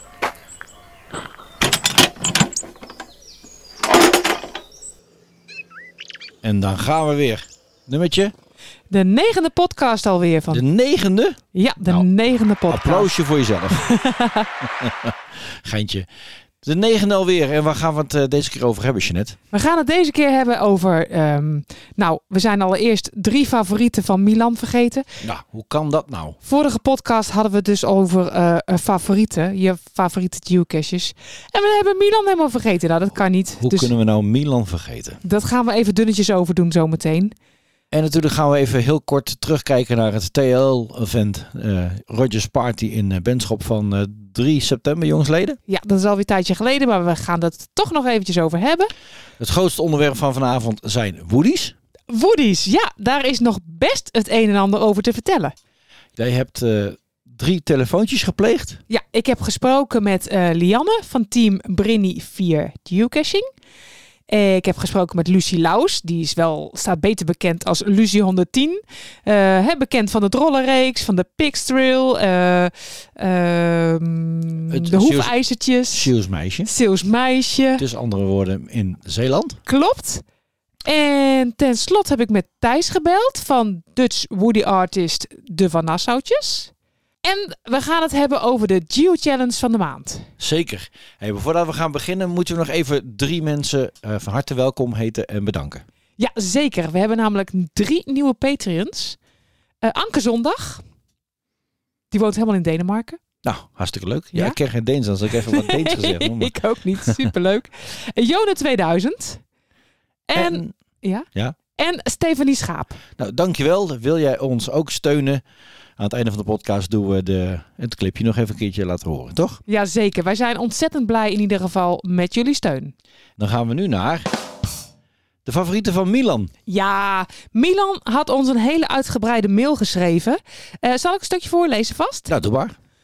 En dan gaan we weer. Nummertje? De negende podcast alweer van. De negende? ja, de Nou, negende podcast. Applausje voor jezelf. Geintje. De negende alweer. En waar gaan we het eh, deze keer over hebben, Jeanette? We gaan het deze keer hebben over. ehm, nou, we zijn allereerst drie favorieten van Milan vergeten. Nou, hoe kan dat nou? Vorige podcast hadden we het dus over eh, eh, favorieten. Je favoriete geocaches. En we hebben Milan helemaal vergeten. Nou, dat kan niet. Hoe dus kunnen we nou Milan vergeten? dat gaan we even dunnetjes overdoen zometeen. En natuurlijk gaan we even heel kort terugkijken naar het TL-event eh, Rogers Party in eh, Benschop van eh, 3 september, jongsleden. Ja, dat is alweer een tijdje geleden. Maar we gaan dat toch nog eventjes over hebben. Het grootste onderwerp van vanavond zijn woodies. Woodies. Ja, daar is nog best het een en ander over te vertellen. Jij hebt eh, drie telefoontjes gepleegd. Ja, ik heb gesproken met eh, Lianne van team Brinny 4 Geocaching. Eh, ik heb gesproken met Lucie Laus, die is wel, staat beter bekend als Lucie 110. Eh, hè, bekend van de Drollenreeks, van de Pixtrail, eh ehm, Het de Zeeuws- Hoefijzertjes, Zeeuwsmeisje. Zeeuws Meisje. Dus andere woorden in Zeeland. Klopt. En ten slotte heb ik met Thijs gebeld van Dutch Woody Artist De Van Nassautjes. En we gaan het hebben over de Geo Challenge van de maand. Zeker. Hey, maar voordat we gaan beginnen, moeten we nog even drie mensen eh, van harte welkom heten en bedanken. Ja, zeker. We hebben namelijk drie nieuwe Patreons. Eh, Anke Zondag. Die woont helemaal in Denemarken. Nou, hartstikke leuk. Ja, Ja? ik ken geen Deens, anders had ik even wat Deens gezegd. hoor, maar- ik ook niet. Superleuk. En Jone 2000. En, En- ja? Ja? en Stefanie Schaap. Nou, dankjewel. Wil jij ons ook steunen? Aan het einde van de podcast doen we de, het clipje nog even een keertje laten horen, toch? Jazeker. Wij zijn ontzettend blij in ieder geval met jullie steun. Dan gaan we nu naar de favorieten van Milan. Ja, Milan had ons een hele uitgebreide mail geschreven. Eh, zal ik een stukje voorlezen vast? Nou, doe maar.